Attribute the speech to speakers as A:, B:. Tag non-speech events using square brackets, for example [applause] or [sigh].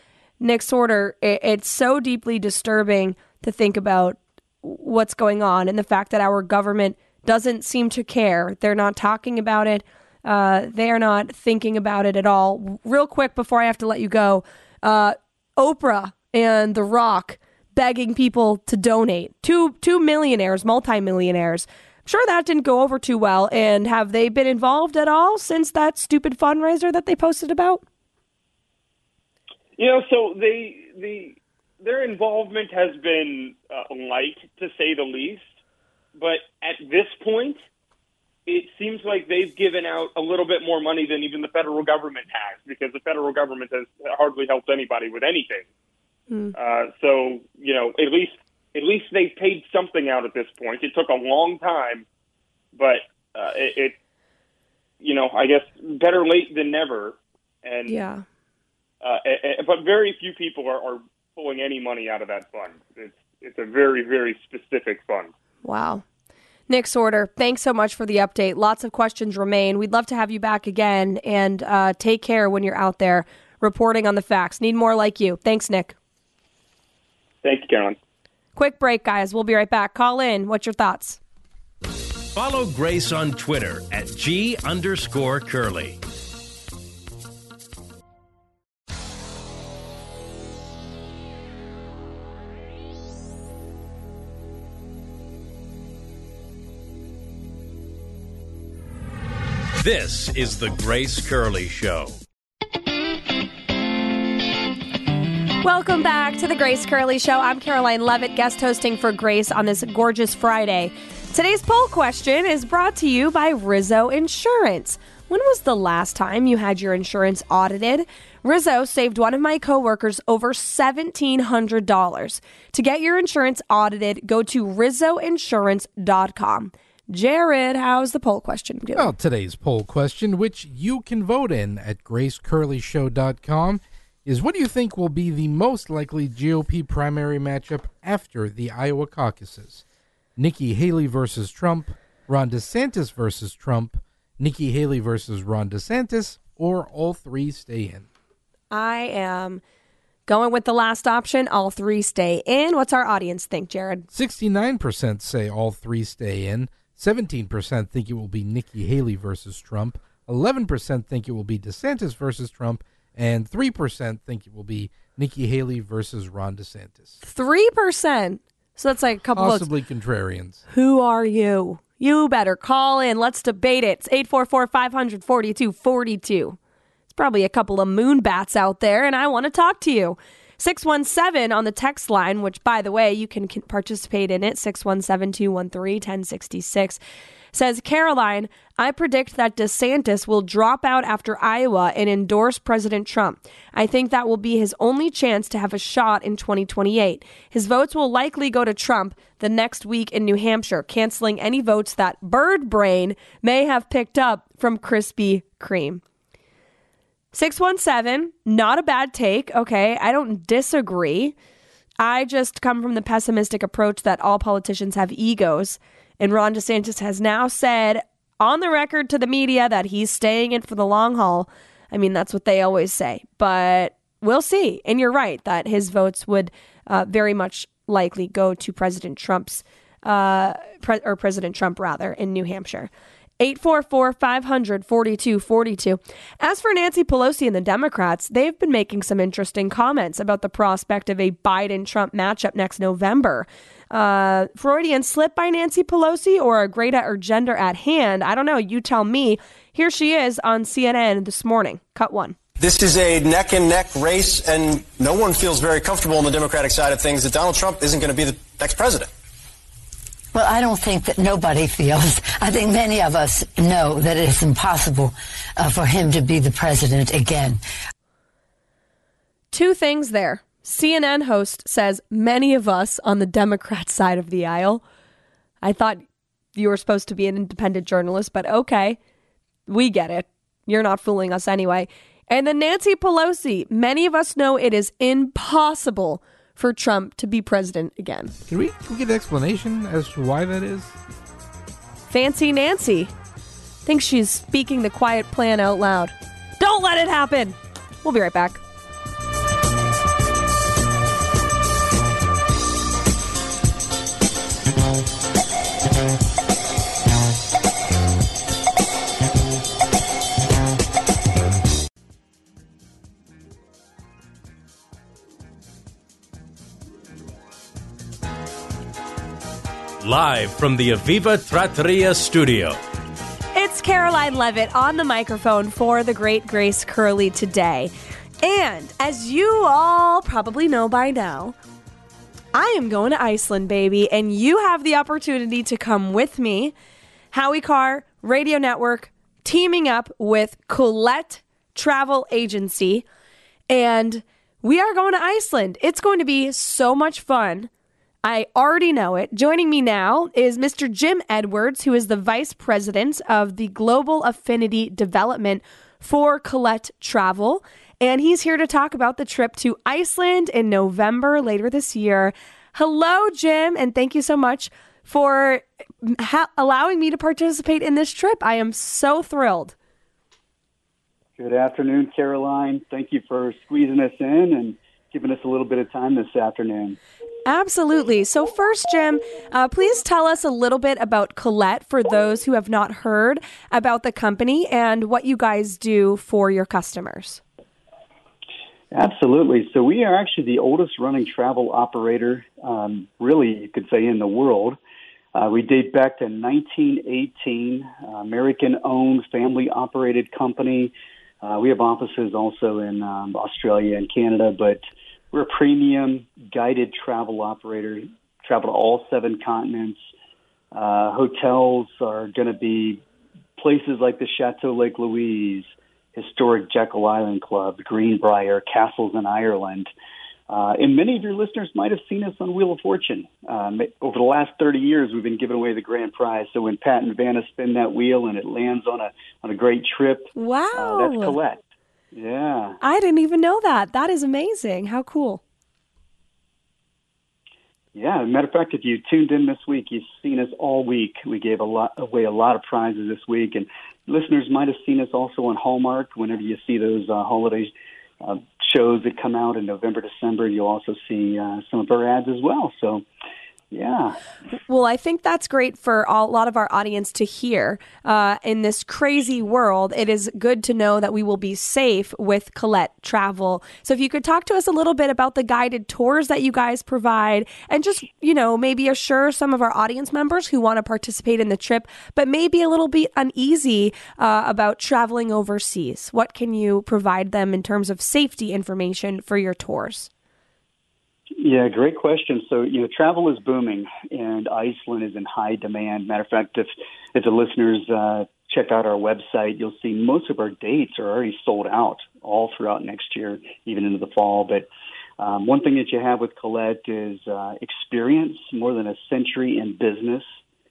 A: next order it, it's so deeply disturbing to think about what's going on and the fact that our government doesn't seem to care. They're not talking about it. Uh, they are not thinking about it at all. Real quick before I have to let you go, uh, Oprah and The Rock begging people to donate. Two two millionaires, multimillionaires, sure that didn't go over too well. And have they been involved at all since that stupid fundraiser that they posted about?
B: You know, so they the their involvement has been uh, light to say the least. But at this point, it seems like they've given out a little bit more money than even the federal government has, because the federal government has hardly helped anybody with anything. Mm. Uh, so you know, at least at least they paid something out at this point. It took a long time, but uh, it, it, you know, I guess better late than never. And
A: Yeah.
B: uh, a- but very few people are, are pulling any money out of that fund. It's it's a very very specific fund.
A: Wow. Nick Sotor, thanks so much for the update. Lots of questions remain. We'd love to have you back again and uh, take care when you're out there reporting on the facts. Need more like you. Thanks, Nick.
B: Thank you, Karoline.
A: Quick break, guys. We'll be right back. Call in. What's your thoughts?
C: Follow Grace on Twitter at G underscore Curley. This is the Grace Curley Show.
A: Welcome back to the Grace Curley Show. I'm Karoline Leavitt, guest hosting for Grace on this gorgeous Friday. Today's poll question is brought to you by Rizzo Insurance. When was the last time you had your insurance audited? Rizzo saved one of my coworkers over $1,700. To get your insurance audited, go to rizzoinsurance.com. Jared, how's the poll question doing?
D: Well, today's poll question, which you can vote in at gracecurleyshow.com, is what do you think will be the most likely GOP primary matchup after the Iowa caucuses? Nikki Haley versus Trump, Ron DeSantis versus Trump, Nikki Haley versus Ron DeSantis, or all three stay in?
A: I am going with the last option. All three stay in. What's our audience think, Jared?
D: 69% say all three stay in. 17% think it will be Nikki Haley versus Trump. 11% think it will be DeSantis versus Trump. And 3% think it will be Nikki Haley versus Ron DeSantis.
A: 3%. So that's like a couple votes.
D: Possibly contrarians.
A: Who are you? You better call in. Let's debate it. It's 844 500 4242. It's probably a couple of moon bats out there, and I want to talk to you. 617 on the text line, which, by the way, you can can participate in it. 617 213 1066 says Karoline, I predict that DeSantis will drop out after Iowa and endorse President Trump. I think that will be his only chance to have a shot in 2028. His votes will likely go to Trump the next week in New Hampshire, canceling any votes that Bird Brain may have picked up from Krispy Kreme. 617, not a bad take. Okay, I don't disagree. I just come from the pessimistic approach that all politicians have egos. And Ron DeSantis has now said on the record to the media that he's staying in for the long haul. I mean, that's what they always say. But we'll see. And you're right that his votes would uh, very much likely go to President Trump's, uh, pre- or President Trump rather, in New Hampshire. 844 500 4242. As for Nancy Pelosi and the Democrats, they've been making some interesting comments about the prospect of a Biden Trump matchup next November. Uh, Freudian slip by Nancy Pelosi or a greater gender at hand? I don't know. You tell me. Here she is on CNN this morning. Cut one.
E: This is a neck and neck race, and no one feels very comfortable on the Democratic side of things that Donald Trump isn't going to be the next president.
F: Well, I don't think that nobody feels. I think many of us know that it is impossible uh, for him to be the president again.
A: Two things there. CNN host says many of us on the Democrat [laughs] side of the aisle. I thought you were supposed to be an independent journalist, but okay, we get it. You're not fooling us anyway. And then Nancy Pelosi, many of us know it is impossible for Trump to be president again.
D: Can we, can we get an explanation as to why that is?
A: Fancy Nancy thinks she's speaking the quiet plan out loud. Don't let it happen. We'll be right back.
C: Live from the Aviva Trattoria studio.
A: It's Karoline Leavitt on the microphone for the Great Grace Curley today. And as you all probably know by now, I am going to Iceland, baby, and you have the opportunity to come with me. Howie Carr, Radio Network, teaming up with Colette Travel Agency, and we are going to Iceland. It's going to be so much fun. I already know it. Joining me now is Mr. Jim Edwards, who is the Vice President of the Global Affinity Development for Colette Travel. And he's here to talk about the trip to Iceland in November later this year. Hello, Jim, and thank you so much for ha- allowing me to participate in this trip. I am so thrilled.
G: Good afternoon, Karoline. Thank you for squeezing us in and giving us a little bit of time this afternoon.
A: Absolutely. So, first, Jim, uh, please tell us a little bit about Colette for those who have not heard about the company and what you guys do for your customers.
G: Absolutely. So, we are actually the oldest running travel operator, um, really, you could say, in the world. Uh, we date back to 1918, uh, American owned, family operated company. Uh, we have offices also in um, Australia and Canada, but we're a premium guided travel operator, travel to all seven continents. Uh, hotels are going to be places like the Chateau Lake Louise, historic Jekyll Island Club, Greenbrier, castles in Ireland. Uh, and many of your listeners might have seen us on Wheel of Fortune. Um, over the last 30 years, we've been giving away the grand prize. So when Pat and Vanna spin that wheel and it lands on a on a great trip,
A: wow,
G: uh, that's Colette. Yeah,
A: I didn't even know that. That is amazing. How cool.
G: Yeah, matter of fact, if you tuned in this week, you've seen us all week. We gave a lot away a lot of prizes this week, and listeners might have seen us also on Hallmark. Whenever you see those uh, holidays uh, shows that come out in November, December. You'll also see uh, some of our ads as well. So yeah.
A: Well, I think that's great for all, a lot of our audience to hear. Uh, in this crazy world, it is good to know that we will be safe with Colette Travel. So, if you could talk to us a little bit about the guided tours that you guys provide and just, you know, maybe assure some of our audience members who want to participate in the trip, but maybe a little bit uneasy uh, about traveling overseas. What can you provide them in terms of safety information for your tours?
G: Yeah, great question. So, you know, travel is booming and Iceland is in high demand. Matter of fact, if, if the listeners uh, check out our website, you'll see most of our dates are already sold out all throughout next year, even into the fall. But um, one thing that you have with Colette is uh, experience, more than a century in business,